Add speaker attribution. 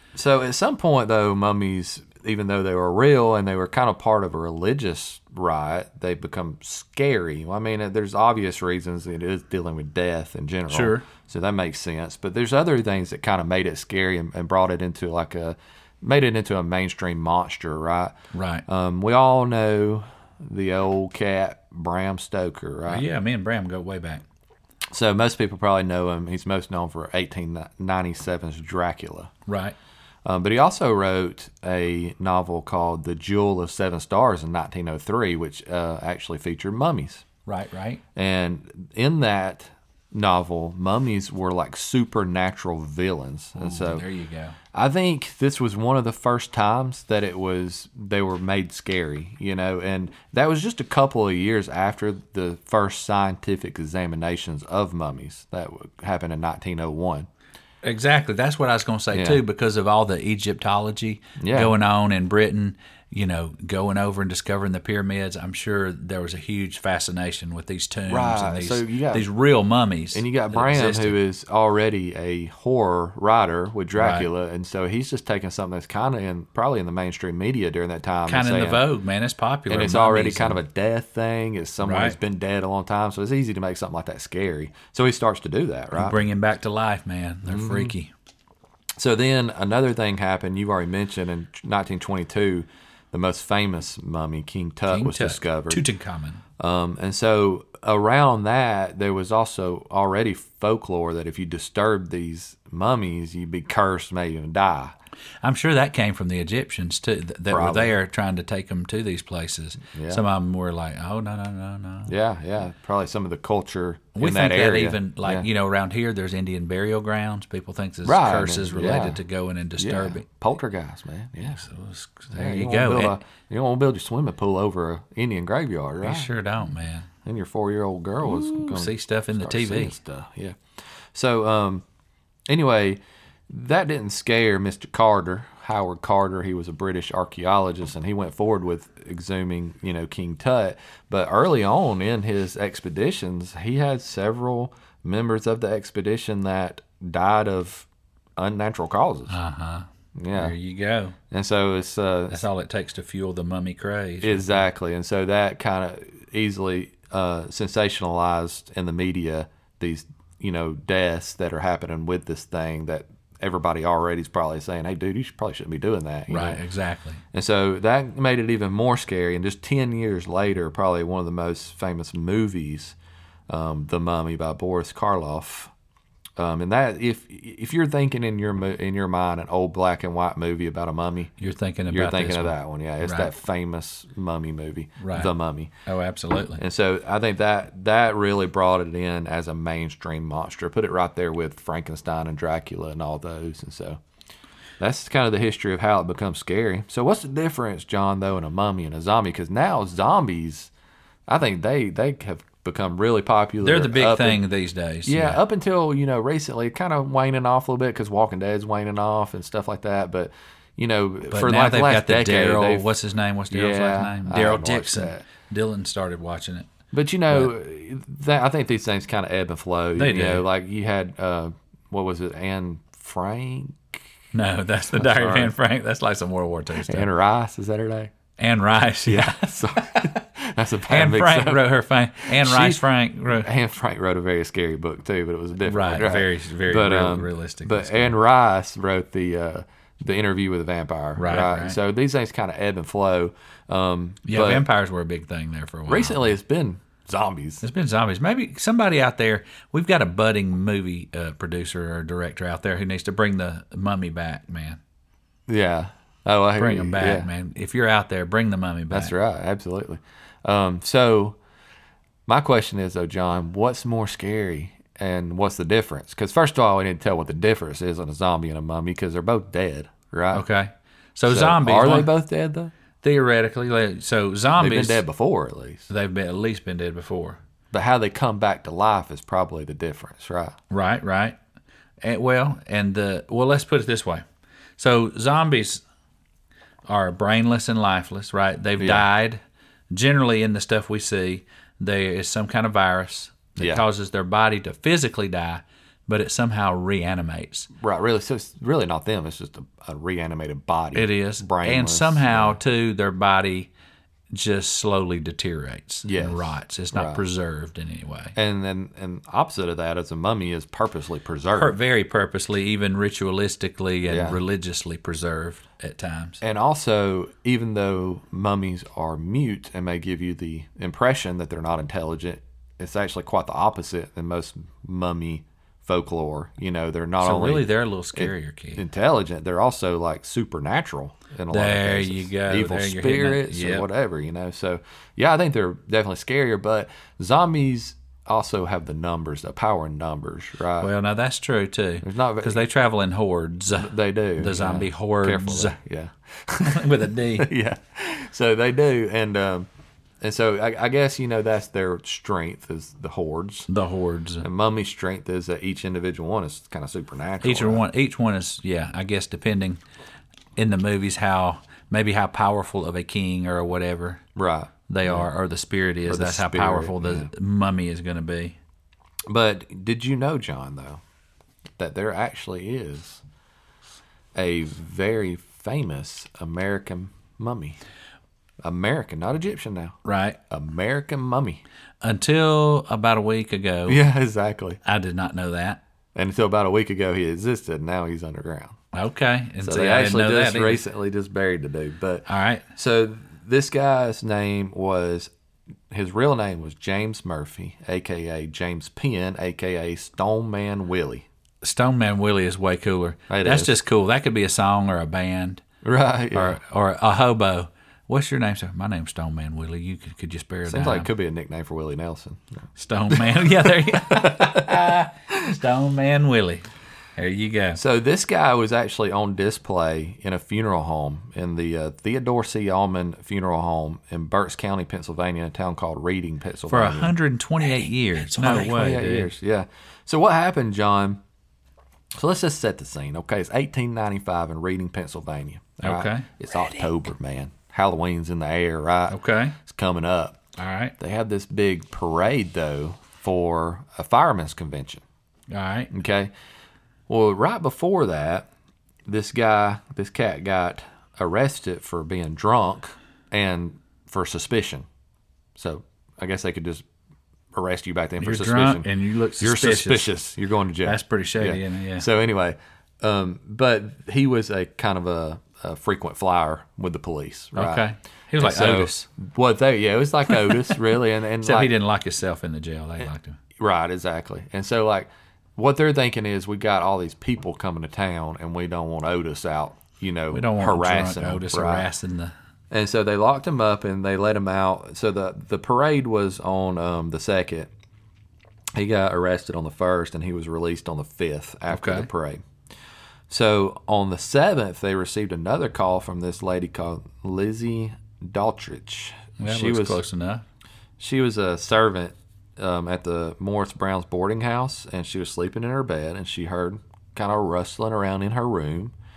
Speaker 1: So at some point, though, mummies, even though they were real and they were kind of part of a religious riot, they become scary. Well, I mean, uh, there's obvious reasons it is dealing with death in general.
Speaker 2: Sure.
Speaker 1: So that makes sense. But there's other things that kind of made it scary and, and brought it into like a made it into a mainstream monster, right?
Speaker 2: Right.
Speaker 1: Um, we all know the old cat Bram Stoker, right?
Speaker 2: yeah, me and Bram go way back.
Speaker 1: So most people probably know him. He's most known for 1897's Dracula.
Speaker 2: Right.
Speaker 1: Um, but he also wrote a novel called The Jewel of Seven Stars in 1903, which uh, actually featured mummies.
Speaker 2: Right. Right.
Speaker 1: And in that novel, mummies were like supernatural villains. And so
Speaker 2: there you go.
Speaker 1: I think this was one of the first times that it was they were made scary, you know, and that was just a couple of years after the first scientific examinations of mummies that w- happened in 1901.
Speaker 2: Exactly. That's what I was going to say
Speaker 1: Yeah.
Speaker 2: too, because of all the Egyptology
Speaker 1: Yeah.
Speaker 2: going on in Britain. You know, going over and discovering the pyramids. I'm sure there was a huge fascination with these tombs
Speaker 1: Right.
Speaker 2: and these,
Speaker 1: So you got-
Speaker 2: these real mummies.
Speaker 1: And you got
Speaker 2: that
Speaker 1: Bram,
Speaker 2: existed.
Speaker 1: who is already a horror writer with Dracula, and so he's just taking something that's kind of in probably in the mainstream media during that time, and
Speaker 2: kind of in the
Speaker 1: saying-
Speaker 2: vogue, man. It's popular,
Speaker 1: And it's
Speaker 2: mummies
Speaker 1: already kind
Speaker 2: and-
Speaker 1: of a death thing. It's someone who's
Speaker 2: Right.
Speaker 1: been dead a long time, so it's easy to make something like that scary. So he starts to do that, right?
Speaker 2: bring him back to life, man. They're
Speaker 1: Mm-hmm.
Speaker 2: freaky.
Speaker 1: So then another thing happened. You already mentioned in 1922, the most famous mummy, King Tut, was
Speaker 2: Tut-
Speaker 1: discovered.
Speaker 2: Tutankhamun.
Speaker 1: Um, and so around that, there was also already folklore that if you disturbed these mummies, you'd be cursed, may even die.
Speaker 2: I'm sure that came from the Egyptians too, th- that were
Speaker 1: Probably.
Speaker 2: there trying to take them to these places. Some of them were like, "Oh no, no, no, no."
Speaker 1: Yeah, yeah, probably some of the culture
Speaker 2: we
Speaker 1: in
Speaker 2: think
Speaker 1: that area.
Speaker 2: even like
Speaker 1: yeah.
Speaker 2: you know around here there's Indian burial grounds. People think there's
Speaker 1: Right,
Speaker 2: curses
Speaker 1: and-
Speaker 2: related
Speaker 1: yeah.
Speaker 2: to going and
Speaker 1: Yeah,
Speaker 2: disturbing.
Speaker 1: poltergeist, man. Yeah,
Speaker 2: So it's- there you
Speaker 1: don't wanna
Speaker 2: go.
Speaker 1: build
Speaker 2: And-
Speaker 1: a- you don't want to build your swimming pool over an Indian graveyard,
Speaker 2: you
Speaker 1: right?
Speaker 2: sure don't, man.
Speaker 1: And your four-year-old girl is going
Speaker 2: See stuff in the
Speaker 1: start seeing
Speaker 2: TV.
Speaker 1: stuff. Yeah. So um, anyway, that didn't scare Mr. Carter, Howard Carter. He was a British archaeologist, and he went forward with exhuming, you know, King Tut. But early on in his expeditions, he had several members of the expedition that died of unnatural causes. Uh huh.
Speaker 2: There
Speaker 1: Yeah.
Speaker 2: you go.
Speaker 1: And so it's uh,
Speaker 2: That's all it takes to fuel the mummy craze.
Speaker 1: Exactly. And so that kind of easily uh, sensationalized in the media these, you know, deaths that are happening with this thing that everybody already is probably saying, hey, dude, you should, probably shouldn't be doing that. you know?
Speaker 2: right, exactly.
Speaker 1: And so that made it even more scary. And just 10 years later, probably one of the most famous movies, um, The Mummy by Boris Karloff. Um, and that if if you're thinking in your mo- in your mind an old black and white movie about a mummy,
Speaker 2: You're thinking about
Speaker 1: you're thinking
Speaker 2: this
Speaker 1: of
Speaker 2: one.
Speaker 1: that one, yeah. It's
Speaker 2: Right.
Speaker 1: that famous mummy movie,
Speaker 2: Right.
Speaker 1: The Mummy.
Speaker 2: Oh, absolutely.
Speaker 1: And so I think that that really brought it in as a mainstream monster. Put it right there with Frankenstein and Dracula and all those. And so that's kind of the history of how it becomes scary. So what's the difference, John, though, in a mummy and a zombie? Because now zombies, I think they they have become really popular.
Speaker 2: They're the big
Speaker 1: up
Speaker 2: thing these days.
Speaker 1: yeah, up until you know recently, kind of waning off a little bit because Walking Dead's waning off and stuff like that. But you know,
Speaker 2: But
Speaker 1: for
Speaker 2: now
Speaker 1: like the
Speaker 2: they've
Speaker 1: last
Speaker 2: got the
Speaker 1: decade,
Speaker 2: Daryl.
Speaker 1: they've-
Speaker 2: What's his name? What's Daryl's
Speaker 1: Yeah,
Speaker 2: last name?
Speaker 1: I
Speaker 2: Daryl
Speaker 1: haven't watched
Speaker 2: Dixon.
Speaker 1: that.
Speaker 2: Dylan started watching it.
Speaker 1: But you know, that, I think these things kind of ebb and flow.
Speaker 2: They
Speaker 1: you know,
Speaker 2: do.
Speaker 1: like you had uh, what was it, Anne Frank?
Speaker 2: No, that's the Diary of Anne Frank. That's like some World War II stuff.
Speaker 1: Anna Rice, is that her name?
Speaker 2: Anne Rice, yeah.
Speaker 1: Sorry. That's a bad
Speaker 2: Anne
Speaker 1: mix
Speaker 2: Frank
Speaker 1: up.
Speaker 2: wrote her fame. Anne Rice Frank wrote.
Speaker 1: Anne Frank wrote a very scary book too, but it was a different
Speaker 2: Right, um, very- very real- realistic and
Speaker 1: um, But Anne Rice wrote the uh, the interview with the vampire,
Speaker 2: Right,
Speaker 1: right?
Speaker 2: right.
Speaker 1: So these things kind of ebb and flow. Um,
Speaker 2: Yeah,
Speaker 1: but
Speaker 2: vampires were a big thing there for a while.
Speaker 1: recently it's been zombies.
Speaker 2: It's been zombies. Maybe somebody out there. We've got a budding movie uh, producer or director out there who needs to bring the mummy back, man.
Speaker 1: Yeah. Oh, I hear
Speaker 2: Bring
Speaker 1: you.
Speaker 2: them back,
Speaker 1: Yeah.
Speaker 2: man. If you're out there, bring the mummy back.
Speaker 1: That's right. Absolutely. Um, so, my question is, though, John, what's more scary and what's the difference? Because, first of all, we need to tell what the difference is on a zombie and a mummy because they're both dead, right?
Speaker 2: Okay. So,
Speaker 1: So,
Speaker 2: zombies
Speaker 1: Are they
Speaker 2: one-
Speaker 1: both dead, though?
Speaker 2: theoretically. like, So
Speaker 1: They've
Speaker 2: zombies
Speaker 1: been dead before, at least.
Speaker 2: They've been at least been dead before.
Speaker 1: But how they come back to life is probably the difference, right?
Speaker 2: Right, right. And, well, and the well, let's put it this way. So zombies are brainless and lifeless, right? They've died. Generally, in the stuff we see, there is some kind of virus that
Speaker 1: Yeah.
Speaker 2: causes their body to physically die, but it somehow reanimates.
Speaker 1: Right. Really. So, it's really not them. It's just a, a reanimated body.
Speaker 2: It is, and
Speaker 1: Brainless.
Speaker 2: somehow too, their body just slowly deteriorates
Speaker 1: Yes.
Speaker 2: and rots. It's not preserved in any way.
Speaker 1: And then, and opposite of that is a mummy is purposely preserved.
Speaker 2: pur- very purposely, even ritualistically and
Speaker 1: Yeah.
Speaker 2: religiously preserved at times.
Speaker 1: And also, even though mummies are mute and may give you the impression that they're not intelligent, it's actually quite the opposite than most mummy folklore. You know, they're not only
Speaker 2: Oh, really, they're a little scarier, kid.
Speaker 1: intelligent, they're also like supernatural in a lot of
Speaker 2: There
Speaker 1: cases.
Speaker 2: you go.
Speaker 1: Evil
Speaker 2: There you're hitting it.
Speaker 1: spirits
Speaker 2: Yep.
Speaker 1: or whatever, you know. So, yeah, I think they're definitely scarier, but zombies also have the numbers, the power in numbers, right?
Speaker 2: Well, now that's true too,
Speaker 1: not ve-
Speaker 2: because they travel in hordes.
Speaker 1: they do.
Speaker 2: the
Speaker 1: yeah.
Speaker 2: zombie hordes
Speaker 1: Careful. Yeah.
Speaker 2: with a D.
Speaker 1: yeah. So they do, and um, and so I, I guess you know that's their strength is the hordes.
Speaker 2: The hordes.
Speaker 1: And mummy's strength is that each individual one is kind of supernatural.
Speaker 2: Each one, each one is yeah. I guess depending in the movies how maybe how powerful of a king or whatever
Speaker 1: right?
Speaker 2: they are, or the spirit is.
Speaker 1: the
Speaker 2: that's
Speaker 1: spirit,
Speaker 2: how powerful the mummy is going to be.
Speaker 1: But did you know, John, though, that there actually is a very famous American mummy, American, not Egyptian now,
Speaker 2: Right.
Speaker 1: American mummy.
Speaker 2: Until about a week ago,
Speaker 1: Yeah, exactly.
Speaker 2: I did not know that.
Speaker 1: And until about a week ago, he existed. Now he's underground.
Speaker 2: Okay, and
Speaker 1: So
Speaker 2: see,
Speaker 1: they
Speaker 2: I didn't
Speaker 1: actually
Speaker 2: know
Speaker 1: just
Speaker 2: that. either.
Speaker 1: recently just buried the dude. But
Speaker 2: All right,
Speaker 1: So this guy's name was his real name was James Murphy, aka James Penn, aka Stone Man Willie.
Speaker 2: Stone Man Willie is way cooler.
Speaker 1: It
Speaker 2: That's
Speaker 1: is.
Speaker 2: just cool. That could be a song or a band
Speaker 1: Right. Yeah.
Speaker 2: or, or a hobo. What's your name, sir? My name's Stone Man Willie. You could, could you spare a dime?
Speaker 1: Seems like it could be a nickname for Willie Nelson.
Speaker 2: Stone Man. yeah, there you go. Stone Man Willie. There you go.
Speaker 1: So this guy was actually on display in a funeral home in the uh, Theodore C. Allman Funeral Home in Berks County, Pennsylvania, in a town called Reading,
Speaker 2: For
Speaker 1: Pennsylvania.
Speaker 2: 128 years. No way,
Speaker 1: 28
Speaker 2: dude.
Speaker 1: years. Yeah. So what happened, John? So let's just set the scene. Okay, it's 1895 in Reading, Pennsylvania. all right?
Speaker 2: Okay.
Speaker 1: It's October, man. Halloween's in the air, right?
Speaker 2: Okay.
Speaker 1: It's coming up.
Speaker 2: All right.
Speaker 1: They have this big parade though for a firemen's convention.
Speaker 2: All right.
Speaker 1: Okay. Well, right before that, this guy, this cat got arrested for being drunk and for suspicion. So I guess they could just arrest you back then for
Speaker 2: You're
Speaker 1: suspicion.
Speaker 2: drunk and you look suspicious.
Speaker 1: You're suspicious. You're going to jail.
Speaker 2: That's pretty shady, isn't it? Yeah.
Speaker 1: So anyway, um, but he was a kind of a, a frequent flyer with the police. Right?
Speaker 2: Okay. He was like Otis.
Speaker 1: What they? Yeah, it was like Otis, really. And, and
Speaker 2: Except
Speaker 1: like,
Speaker 2: he didn't like himself in the jail. They liked him.
Speaker 1: Right, exactly. And so like what they're thinking is we got all these people coming to town and we don't want Otis out, you know,
Speaker 2: We don't want
Speaker 1: harassing
Speaker 2: drunk
Speaker 1: him,
Speaker 2: Otis
Speaker 1: right?
Speaker 2: harassing the.
Speaker 1: And so they locked him up and they let him out. So the the parade was on um, the second. He got arrested on the first and he was released on the fifth after
Speaker 2: Okay.
Speaker 1: the parade. So on the seventh, they received another call from this lady called Lizzie Daltrich.
Speaker 2: That
Speaker 1: she
Speaker 2: looks
Speaker 1: was
Speaker 2: close enough.
Speaker 1: she was a servant um, at the Morris Brown's boarding house, and she was sleeping in her bed, and she heard kind of rustling around in her room.